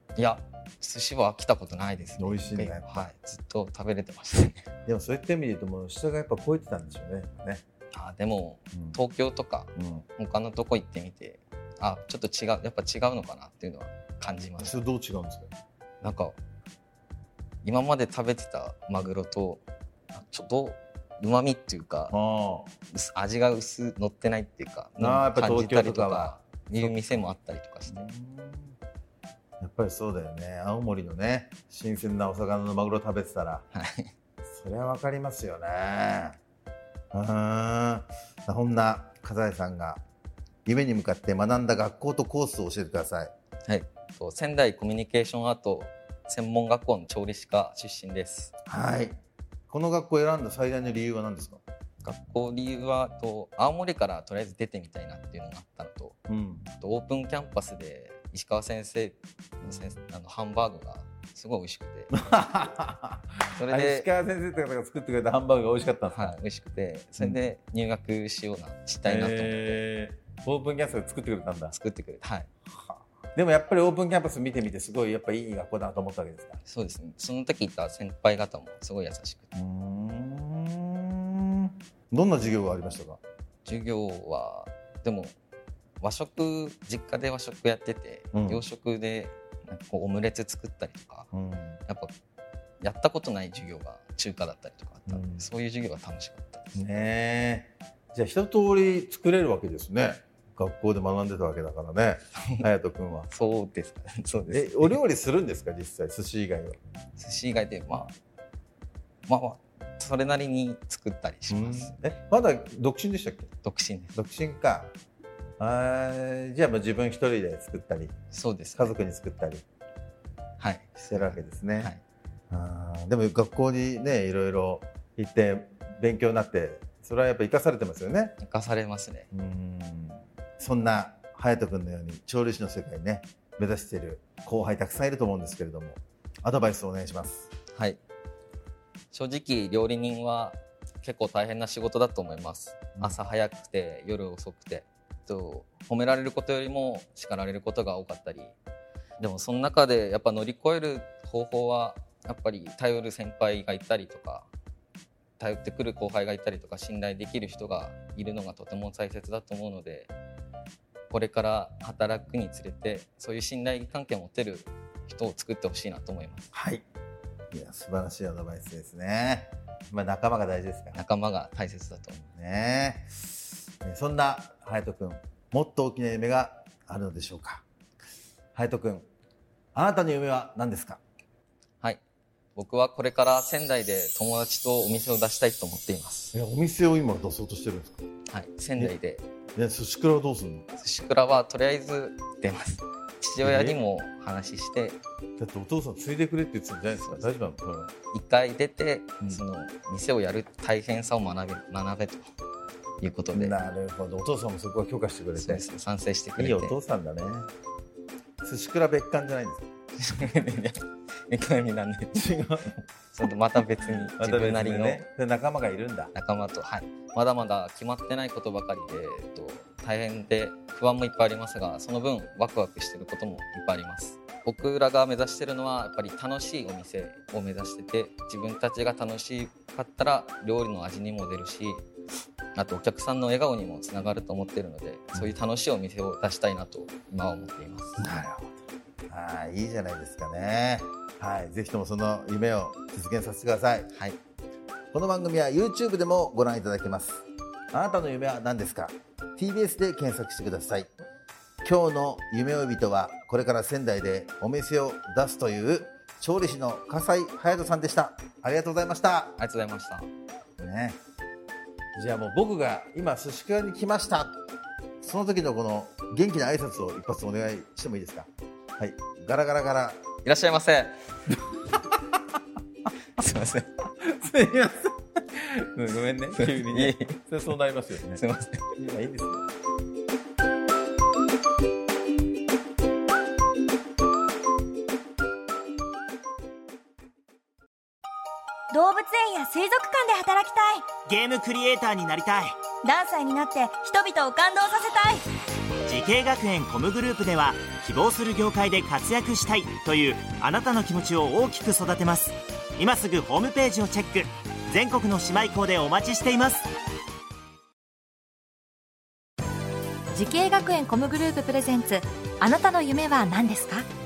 いや寿司は飽きたことないですね美味しいねはい、ずっと食べれてましたね でもそういった意味で言うともう下がやっぱ超えてたんでしょうねね、あーでもうん東京とかうん、他のとこ行ってみてあーちょっと違うやっぱ違うのかなっていうのは感じましたそれどう違うんですかなんか今まで食べてたマグロとあちょっとうまみっていうかあ薄味が薄乗ってないっていうかあやっぱ感東じた京りととかかはいう店もあったりとかしてやっぱりそうだよね青森のね新鮮なお魚のマグロ食べてたらはいそれはわかりますよねうーんそんな笠井さんが夢に向かって学んだ学校とコースを教えてくださいと仙台コミュニケーションアート専門学校の調理師科出身ですはいこの学校を選んだ最大の理由は何ですか、学校理由はと青森からとりあえず出てみたいなっていうのがあったのとうん、あとオープンキャンパスで石川先生の先生あのハンバーグがすごい美味しくて それで石川先生って方が作ってくれたハンバーグが美味しかったんですか、はい、美味しくてそれで入学しようなしたいなと思って、えーオープンキャンパスが作ってくれたんだ作ってくれて、はい、でもやっぱりオープンキャンパス見てみてすごいやっぱいい学校だなと思ったわけですかそうですねその時いた先輩方もすごい優しくてうんどんな授業がありましたか授業はでも和食実家で和食やってて、うん洋食でなんかこうオムレツ作ったりとかやっぱやったことない授業が中華だったりとかあったんで、うんそういう授業が楽しかったです、ねえじゃあ一通り作れるわけですね学校で学んでたわけだからね隼人君はそうですか そうですえお料理するんですか実際寿司以外は寿司以外でまあまあまあそれなりに作ったりします、えまだ独身でしたっけ独身です独身かあーじゃあもう自分一人で作ったりそうです、家族に作ったりはいしてるわけですね、はいあーでも学校にねいろいろ行って勉強になってそれはやっぱ生かされてますよね生かされますねうんそんな隼人君のように調理師の世界ね目指している後輩たくさんいると思うんですけれどもアドバイスをお願いしますはい正直料理人は結構大変な仕事だと思いますうん朝早くて夜遅くてと褒められることよりも叱られることが多かったりでもその中でやっぱ乗り越える方法はやっぱり頼る先輩がいたりとか頼ってくる後輩がいたりとか信頼できる人がいるのがとても大切だと思うのでこれから働くにつれてそういう信頼関係を持てる人を作ってほしいなと思いますはいいや素晴らしいアドバイスですねまあ仲間が大事ですから仲間が大切だと思いますねえそんな隼人君もっと大きな夢があるのでしょうか隼人君あなたの夢は何ですかはい。僕はこれから仙台で友達とお店を出したいと思っています。えお店を今出そうとしてるんですかはい。仙台で、ね、寿司クラはどうするの寿司蔵はとりあえず出ます。父親にも話して、だってお父さん継いでくれって言ってたんじゃないですか大丈夫なの一回出て、うんその店をやる大変さを学べ、学べということで、なるほどお父さんもそこは許可してくれそうでてすね賛成してくれいて。いお父さんだね寿司クラ別館じゃないんですか いや一回になんで、 違うそれとまた別に自分な りので仲間がいるんだ仲間と、はい、まだまだ決まってないことばかりで、えっと、大変で不安もいっぱいありますがその分ワクワクしてることもいっぱいあります僕らが目指してるのはやっぱり楽しいお店を目指してて自分たちが楽しかったら料理の味にも出るしあとお客さんの笑顔にもつながると思ってるのでそういう楽しいお店を出したいなと今は思っていますなるほどあーいいじゃないですかねはいぜひともその夢を実現させてくださいはいこの番組は YouTube でもご覧いただけますあなたの夢は何ですか TBS で検索してください今日の夢追い人はこれから仙台でお店を出すという調理師の笠井隼人さんでしたありがとうございましたありがとうございましたねじゃあもう僕が今寿司屋に来ましたその時のこの元気な挨拶を一発お願いしてもいいですかはいガラガラガラいらっしゃいませすいませんすいませんご めんね急にいえいねそれそうなりますよねすいませんいいですよ動物園や水族館で働きたいゲームクリエイターになりたい何歳になって人々を感動させたい時系学園コムグループでは希望する業界で活躍したいというあなたの気持ちを大きく育てます今すぐホームページをチェック全国の姉妹校でお待ちしています時系学園コムグループプレゼンツあなたの夢は何ですか